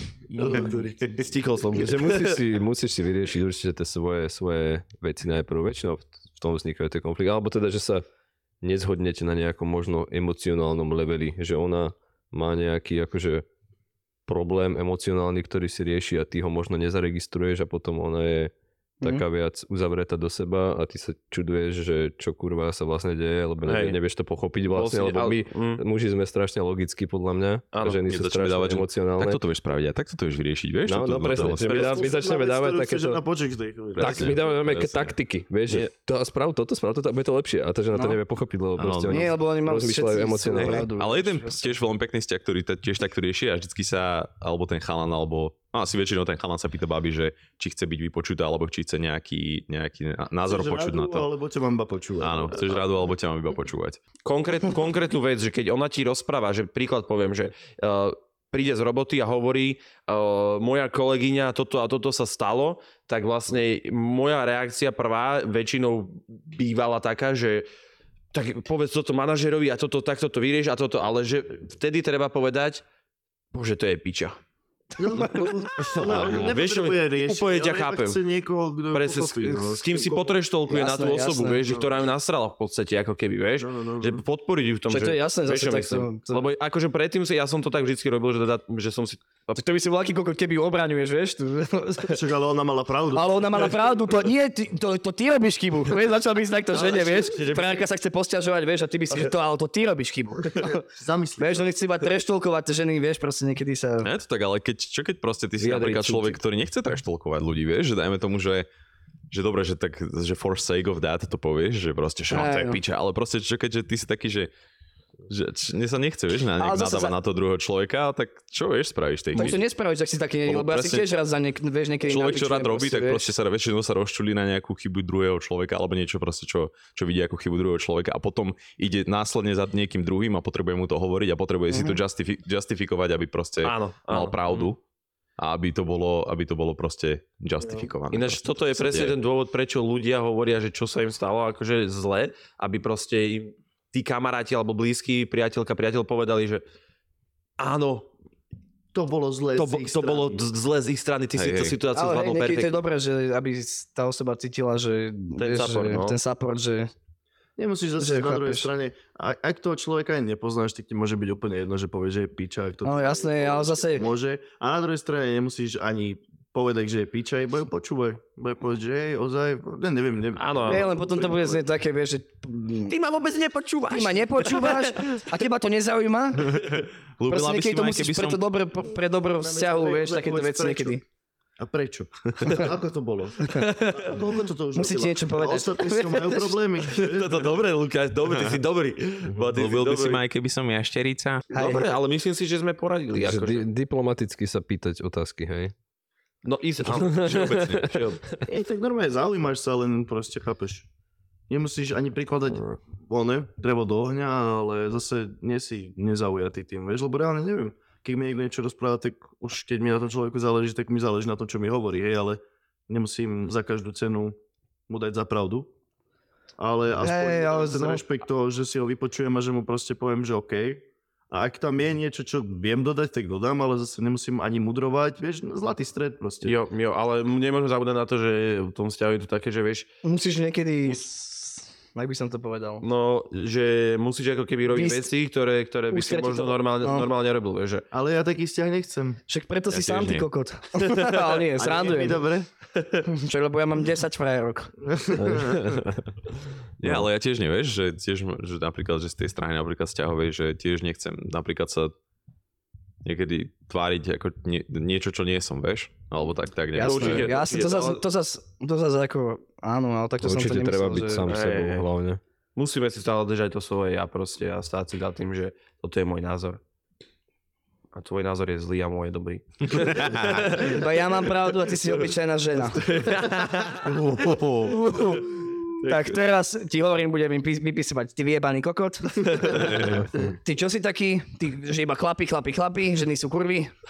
Stíkol som. že musíš si, musíš si vyriešiť určite tie svoje, svoje veci najprv. Väčšinou v- v tom vznikajú tie konflikty. Alebo teda, že sa nezhodnete na nejakom možno emocionálnom leveli. Že ona má nejaký akože problém emocionálny, ktorý si rieši a ty ho možno nezaregistruješ a potom ona je taká viac uzavretá do seba a ty sa čuduješ, že čo kurva sa vlastne deje, lebo nevie, Hej. nevieš to pochopiť vlastne, Vlastne, lebo ale- my Mm. muži sme strašne logickí podľa mňa a Áno, ženy my sú začneme strašne dávať, že emocionálne. Tak toto vieš spraviť a takto to vieš vyriešiť, vieš? No, toto- no presne, toto- že my, dá, my začneme dávať takéto... Na poček, to je Tak Presne, my dávame také presne. taktiky, vieš, že to, sprav toto, sprav toto, a bude to lepšie. A to, že na to No. nevie pochopiť, lebo Áno, proste no. oni... Nie, lebo oni majú rozmýšľajú všetci emocionálne. svoju pravdu. Ale jeden tiež veľmi pekný vzťah, ktorý to tiež takto rieši a vždycky sa, alebo ten chalan, alebo no, asi väčšinou ten chalan sa pýta babi, že či chce byť vypočutá, alebo či chce nejaký, nejaký názor počuť na to. Alebo ťa mám iba počúvať. Áno, chceš radu, alebo ťa mám iba počúvať. konkrétnu, konkrétnu vec, že keď ona ti rozpráva, že príklad poviem, že uh, príde z roboty a hovorí, uh, moja kolegyňa toto a toto sa stalo, tak vlastne moja reakcia prvá väčšinou bývala taká, že tak povedz toto manažerovi a toto, takto to vyrieš a toto, ale že vtedy treba povedať, bože, to je piča. No, Vieš čo, nepotrebuje riešiť, úplne ťa ale iba chápem. Chce niekoho, kto Presne, s, pochopí, no. s kým si potreštolkuje na Jasné, tú osobu, jasné, vieš, že no. ktorá ju nasrala v podstate, ako keby, vieš, No, no, no, no. že podporiť ju v tom, Čo to že je jasné, Vieš, zase čo tak myslím? to... to- Lebo akože predtým si, ja som to tak vždy robil, že, teda, že som si... To by si volal, koľko keby ju obraňuješ, vieš? tu. Však, ale ona mala pravdu. Ale ona mala pravdu, to nie, ty, to, to ty robíš chybu. Vieš, začal by si takto žene, vieš? Frajerka sa chce posťažovať, vieš, a ty by si, že to, ale to ty robíš chybu. Zamysli. Vieš, oni chcú iba treštulkovať tie ženy, vieš, proste niekedy sa... Ne, to tak, ale keď, čo keď proste ty si Vyjadriť napríklad súcit. človek, ktorý nechce traštolkovať ľudí, vieš, že dajme tomu, že že dobre, že tak, že for sake of that to povieš, že proste, že no, to je Áno. piča, ale proste, čo keď, že ty si taký, že že č- mne sa nechce, vieš, na, Ale zase nadávať za- na to druhého človeka, tak čo vieš, spravíš tej Tak to chvíli? nespravíš, ak si taký, lebo, Lebo lebo ja si presne- tiež raz za niek- vieš, niekedy Človek, čo napičujem, rád robí, tak vieš. proste sa väčšinou sa rozčulí na nejakú chybu druhého človeka alebo niečo proste, čo, čo vidí ako chybu druhého človeka a potom ide následne za niekým druhým a potrebuje mu to hovoriť a potrebuje si Mhm. to justifi- justifikovať, aby proste Áno, mal áno. pravdu a aby to bolo, aby to bolo proste justifikované. Mm. Ináč proste, toto čo je sa presne deje. ten dôvod, prečo ľudia hovoria, že čo sa im stalo akože zle, aby proste im tí kamaráti alebo blízky, priateľka, priateľ povedali, že áno, To bolo zlé to, z bo, ich to strany. bolo d- zle z ich strany, ty si Hej, tú hej. situáciu Ale hej, zvládol niekedy to perfektne. je dobré, že aby tá osoba cítila, že Ten vieš, support, že, no. ten support že Nemusíš Že zase na druhej chápeš. strane, a, ak toho človeka aj nepoznáš, tak ti môže byť úplne jedno, že povie, že je piča. Ak to No jasné, ale zase- Môže. A na druhej strane nemusíš ani povedať, že je piča, iba ju počúvaj. Iba ju povedať, že hej, ozaj, ne, neviem, neviem. Áno. Nie, len potom to bude znieť také, vieš, že mm, Ty ma vôbec nepočúvaš. ty ma nepočúvaš a teba to nezaujíma. Proste Ľúbila by si niekedy to ma, aj musíš keby som... preto dobre, pre dobro vzťahu, Máme vieš, sa takéto povedať veci prečo. niekedy. A prečo? Ako to bolo? A Koľko toto už Musíte robila? niečo A povedať. Ostatní s ňou majú problémy. Toto dobre, Lukáš, dobre, ty si dobrý. Bo ty Ľúbil by si dobrý. ma, aj keby som jašterica. Dobre, ale myslím si, že sme poradili. Že Akože. di- diplomaticky sa pýtať otázky, hej? No ísť, Všeobecne. všeobecne. Ej, tak normálne zaujímaš sa, len proste chápeš. Nemusíš ani prikladať one, drevo do ohňa, ale zase nie si nezaujatý tým, vieš, lebo reálne neviem. Keď mi niekto niečo rozpráva, tak už keď mi na tom človeku záleží, tak mi záleží na tom, čo mi hovorí, hej, ale nemusím za každú cenu mu dať za pravdu. Ale aspoň Hej, hey, ale ale ten znovu- rešpekt toho, že si ho vypočujem a že mu proste poviem, že OK. A ak tam je niečo, čo viem dodať, tak dodám, ale zase nemusím ani mudrovať, vieš, zlatý stred proste. jo, jo, ale nemôžem zabúdať na to, že v tom vzťahu je to také, že vieš, Musíš niekedy, jak by som to povedal. no, že musíš ako keby robiť Vys- veci, ktoré, ktoré by si Ústretiť možno to. normálne, No. normálne robil, vieš, že Ale ja taký vzťah nechcem. Však preto si tiež sám ty nie. kokot. ale nie, A nie je mi srandujem. dobre. Čo, lebo ja mám 10 frajerok. Nie, No. ale ja tiež nevieš, že tiež že napríklad, že z tej strany napríklad vzťahovej, že tiež nechcem napríklad sa niekedy tváriť ako nie, niečo, čo nie som, vieš? Alebo tak, tak nie. Jasné, určite, jasné, určite, to zase, ale- to zase, to zase ako, áno, ale takto som to Určite nemyslel, treba byť že... sám Hej, sebou hej. hlavne. musíme si stále držať to svoje ja proste a stáť si za tým, že toto je môj názor. A tvoj názor je zlý a môj je dobrý. Iba ja mám pravdu a ty si obyčajná žena. tak teraz ti hovorím, budem im pís- vypisovať, ty vyjebaný kokot. Ty čo si taký? Ty, že iba chlapi, chlapi, chlapi, ženy sú kurvy.